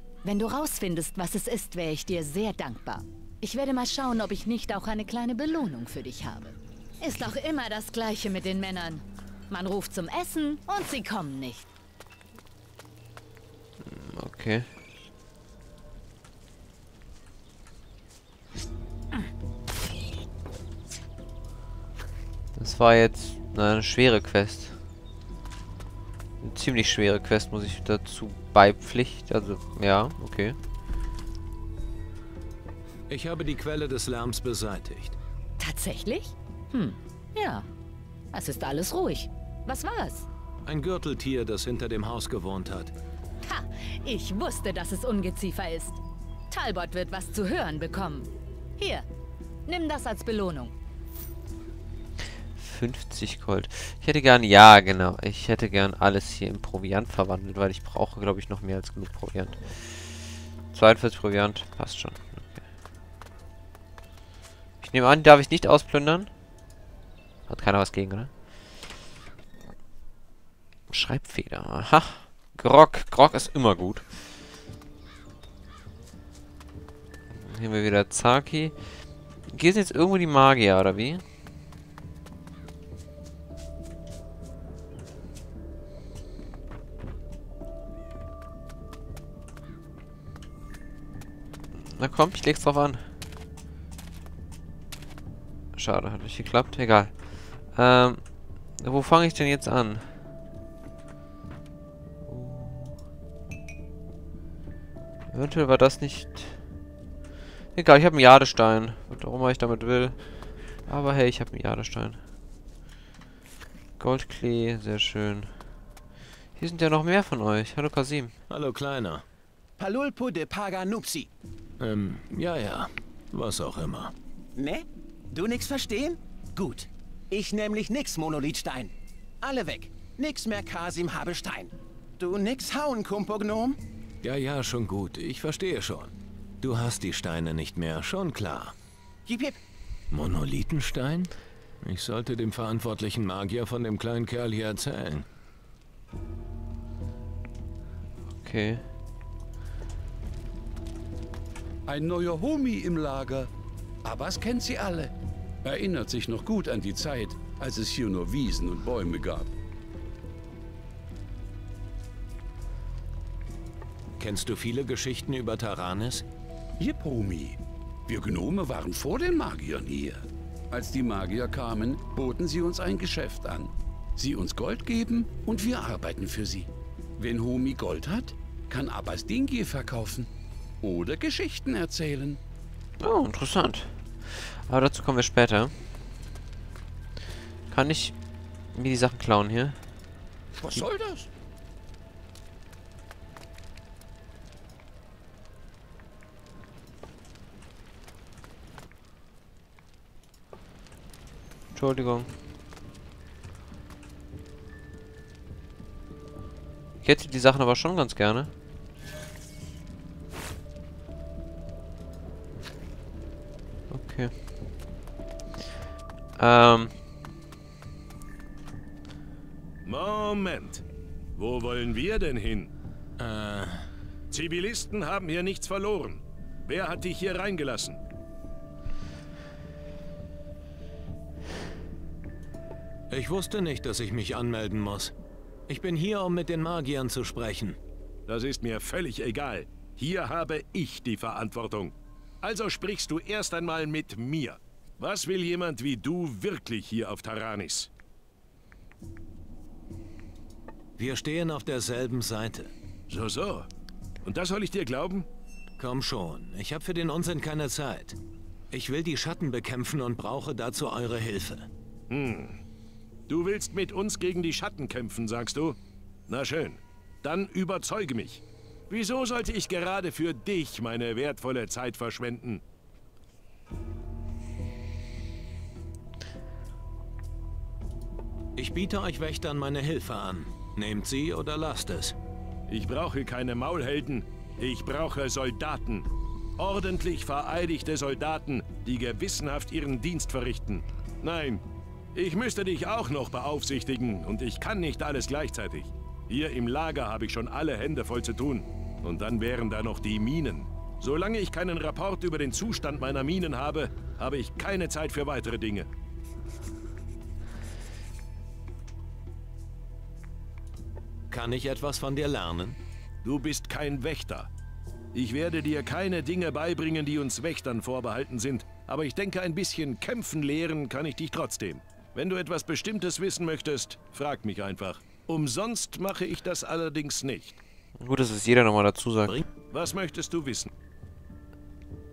Wenn du rausfindest, was es ist, wäre ich dir sehr dankbar. Ich werde mal schauen, ob ich nicht auch eine kleine Belohnung für dich habe. Ist doch immer das Gleiche mit den Männern. Man ruft zum Essen und sie kommen nicht. Okay. Das war jetzt eine schwere Quest. Eine ziemlich schwere Quest, muss ich dazu beipflichten. Also, ja, okay. Ich habe die Quelle des Lärms beseitigt. Tatsächlich? Hm, ja. Es ist alles ruhig. Was war's? Ein Gürteltier, das hinter dem Haus gewohnt hat. Ha, ich wusste, dass es Ungeziefer ist. Talbot wird was zu hören bekommen. Hier, nimm das als Belohnung. 50 Gold. Ich hätte gern, ja, genau. Ich hätte gern alles hier in Proviant verwandelt, weil ich brauche, glaube ich, noch mehr als genug Proviant. 42 Proviant, passt schon. Okay. Ich nehme an, darf ich nicht ausplündern? Hat keiner was gegen, oder? Schreibfeder, aha. Grog, Grog ist immer gut. Hier haben wir wieder Zaki. Hier sind jetzt irgendwo die Magier, oder wie? Na komm, ich leg's drauf an. Schade, hat nicht geklappt. Egal. Ähm, wo fange ich denn jetzt an? Eventuell war das nicht... Egal, ich habe einen Jadestein. Warum ich damit will. Aber hey, ich habe einen Jadestein. Goldklee, sehr schön. Hier sind ja noch mehr von euch. Hallo Kasim. Hallo, Kleiner. Palulpo de Paga Nupsi. Ähm, ja, ja. Was auch immer. Ne? Du nix verstehen? Gut. Ich nämlich nix Monolithstein. Alle weg. Nix mehr Kasim habe Stein. Du nix hauen, Kumpognom? Ja, ja, schon gut. Ich verstehe schon. Du hast die Steine nicht mehr, schon klar. Jip, jip. Monolithenstein? Ich sollte dem verantwortlichen Magier von dem kleinen Kerl hier erzählen. Okay. Ein neuer Homie im Lager. Abbas kennt sie alle. Erinnert sich noch gut an die Zeit, als es hier nur Wiesen und Bäume gab. Kennst du viele Geschichten über Taranis? Jip, Homie. Wir Gnome waren vor den Magiern hier. Als die Magier kamen, boten sie uns ein Geschäft an. Sie uns Gold geben und wir arbeiten für sie. Wenn Homie Gold hat, kann Abbas Dingir verkaufen oder Geschichten erzählen. Oh, interessant. Aber dazu kommen wir später. Kann ich mir die Sachen klauen hier? Was soll das? Entschuldigung. Ich hätte die Sachen aber schon ganz gerne. Okay. Ähm. Moment. Wo wollen wir denn hin? Äh, Zivilisten haben hier nichts verloren. Wer hat dich hier reingelassen? ich wusste nicht, dass ich mich anmelden muss. Ich bin hier, um mit den Magiern zu sprechen. Das ist mir völlig egal. Hier habe ich die Verantwortung. Also sprichst du erst einmal mit mir. Was will jemand wie du wirklich hier auf Taranis? Wir stehen auf derselben Seite. So, so. Und das soll ich dir glauben? Komm schon, ich habe für den Unsinn keine Zeit. Ich will die Schatten bekämpfen und brauche dazu eure Hilfe. Hm. Du willst mit uns gegen die Schatten kämpfen, sagst du? Na schön. Dann überzeuge mich. Wieso sollte ich gerade für dich meine wertvolle Zeit verschwenden? Ich biete euch Wächtern meine Hilfe an. Nehmt sie oder lasst es. Ich brauche keine Maulhelden. Ich brauche Soldaten. Ordentlich vereidigte Soldaten, die gewissenhaft ihren Dienst verrichten. Nein, ich müsste dich auch noch beaufsichtigen und ich kann nicht alles gleichzeitig. Hier im Lager habe ich schon alle Hände voll zu tun. Und dann wären da noch die Minen. Solange ich keinen Rapport über den Zustand meiner Minen habe, habe ich keine Zeit für weitere Dinge. Kann ich etwas von dir lernen? Du bist kein Wächter. Ich werde dir keine Dinge beibringen, die uns Wächtern vorbehalten sind, aber ich denke, ein bisschen kämpfen lehren kann ich dich trotzdem. Wenn du etwas Bestimmtes wissen möchtest, frag mich einfach. Umsonst mache ich das allerdings nicht. Gut, dass es jeder nochmal dazu sagt. Was möchtest du wissen?